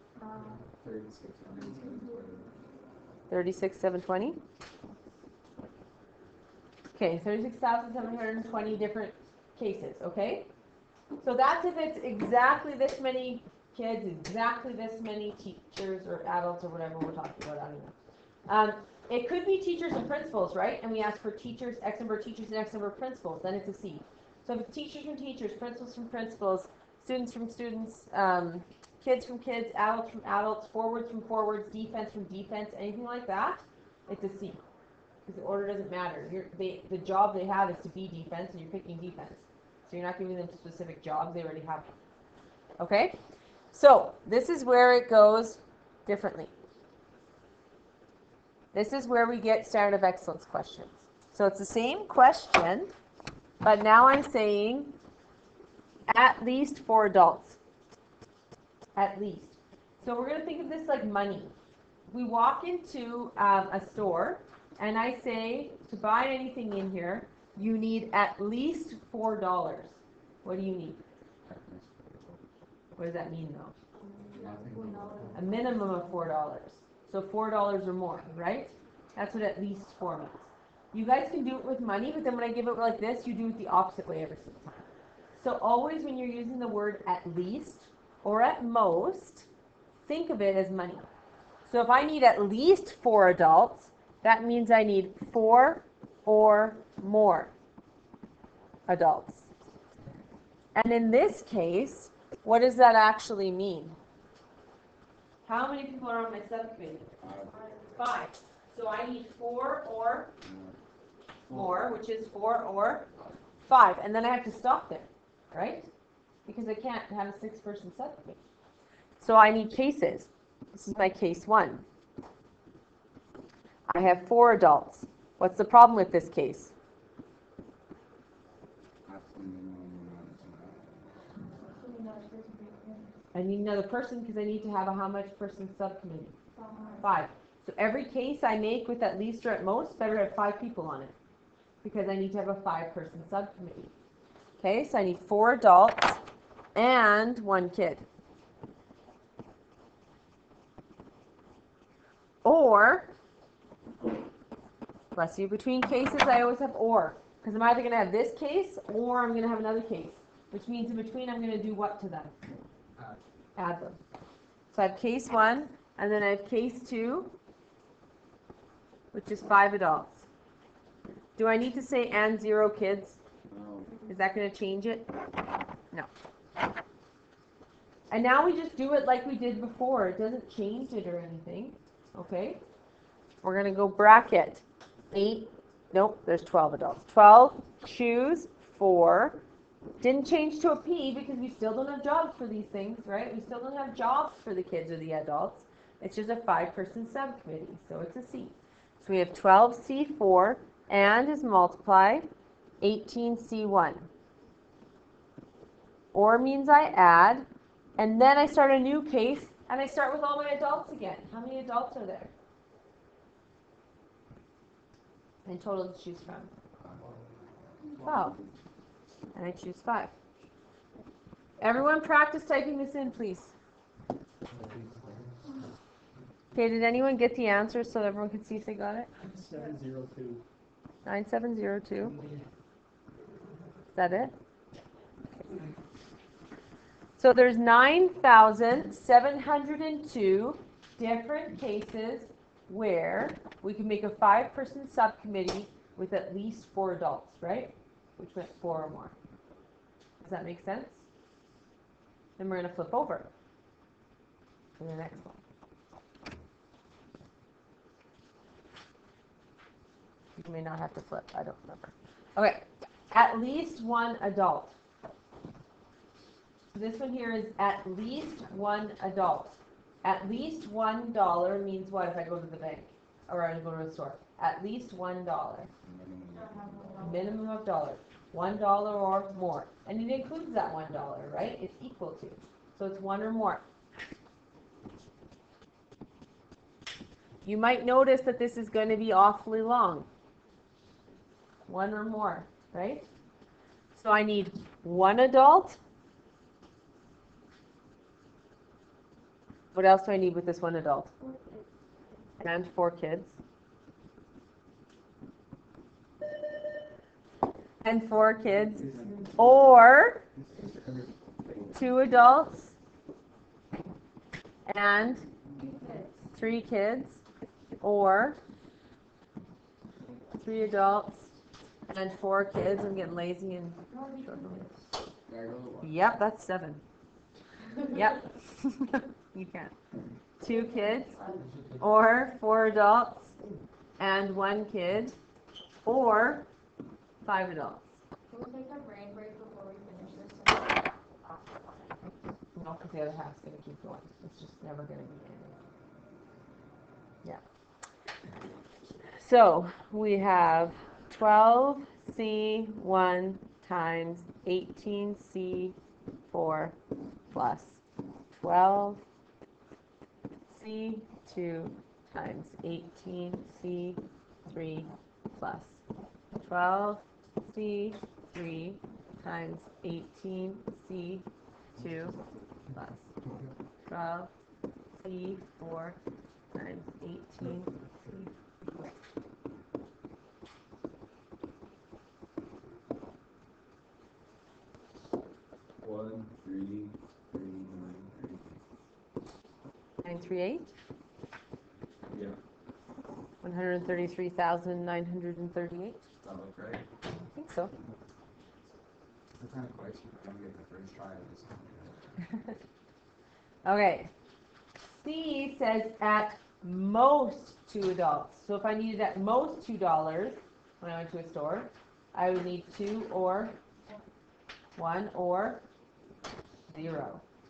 Thirty-six, seven, twenty, 36,720. Okay, 36,720 different cases, okay? So that's if it's exactly this many kids, exactly this many teachers or adults or whatever we're talking about, I don't know. Um, it could be teachers and principals, right? And we ask for teachers, X number of teachers and X number of principals, then it's a C. So if it's teachers from teachers, principals from principals, students from students, um, kids from kids, adults from adults, forwards from forwards, defense from defense, anything like that, it's a C. Because the order doesn't matter. They, the job they have is to be defense, and you're picking defense. So you're not giving them specific jobs, they already have. Okay? So this is where it goes differently. This is where we get standard of excellence questions. So it's the same question, But now I'm saying at least four adults. At least. So we're gonna think of this like money. We walk into um, a store and I say to buy anything in here, you need at least four dollars. What do you need? What does that mean though? A minimum of four dollars. So four dollars or more, right? That's what at least four means. You guys can do it with money, but then when I give it like this, you do it the opposite way every single time. So always when you're using the word at least or at most, think of it as money. So if I need at least four adults, that means I need four or more adults. And in this case, what does that actually mean? How many people are on my subcommittee? Five. So I need four or more, which is four or five. And then I have to stop there, right? Because I can't have a six-person subcommittee. So I need cases. This is my case one. I have four adults. What's the problem with this case? I need another person because I need to have a how much person subcommittee? Five. So every case I make with at least or at most better have five people on it because I need to have a five-person subcommittee. Okay, so I need four adults and one kid. Or, bless you, between cases I always have or because I'm either going to have this case or I'm going to have another case, which means in between I'm going to do what to them? Add. Add them. So I have case one and then I have case two, which is five adults. Do I need to say and zero kids? No. Is that going to change it? No. And now we just do it like we did before. It doesn't change it or anything. Okay? We're going to go bracket. Eight. Nope, there's 12 adults. 12, choose four. Didn't change to a P because we still don't have jobs for these things, right? We still don't have jobs for the kids or the adults. It's just a five person subcommittee, so it's a C. So we have 12C4 and is multiply 18C1. Or means I add, and then I start a new case, and I start with all my adults again. How many adults are there? In total to choose from. 12. And I choose 5. Everyone practice typing this in, please. Okay, did anyone get the answer so everyone could see if they got it? Seven zero two. 9702. Is that it? So there's 9,702 different cases where we can make a five-person subcommittee with at least four adults, right? Which meant four or more. Does that make sense? Then we're going to flip over to the next one. You may not have to flip, I don't remember. Okay, at least one adult. This one here is at least one adult. At least one dollar means what if I go to the bank or I go to a store? At least one dollar. Minimum of dollar. One dollar or more. And it includes that one dollar, right? It's equal to. So it's one or more. You might notice that this is going to be awfully long. One or more, right? So I need one adult. What else do I need with this one adult? And four kids. And four kids. Or two adults and three kids. Or three adults and four kids. I'm getting lazy and. There goes one. Yep, that's seven. Yep. you can't. Two kids, or four adults and one kid, or five adults. Can we take a brain break before we finish this? No, because the other half's gonna keep going. It's just never gonna be ending. Yeah. So we have twelve C one times eighteen C four plus twelve C two times eighteen C three plus twelve C three times eighteen C two plus twelve C four times eighteen C One, three, three, nine, three. Nine three eight, Yeah, one hundred and thirty-three thousand nine hundred and thirty-eight. that look right? I think so. The kind of question you get the first try of this. Okay. C says at most two adults. So if I needed at most two dollars when I went to a store, I would need two or one or zero.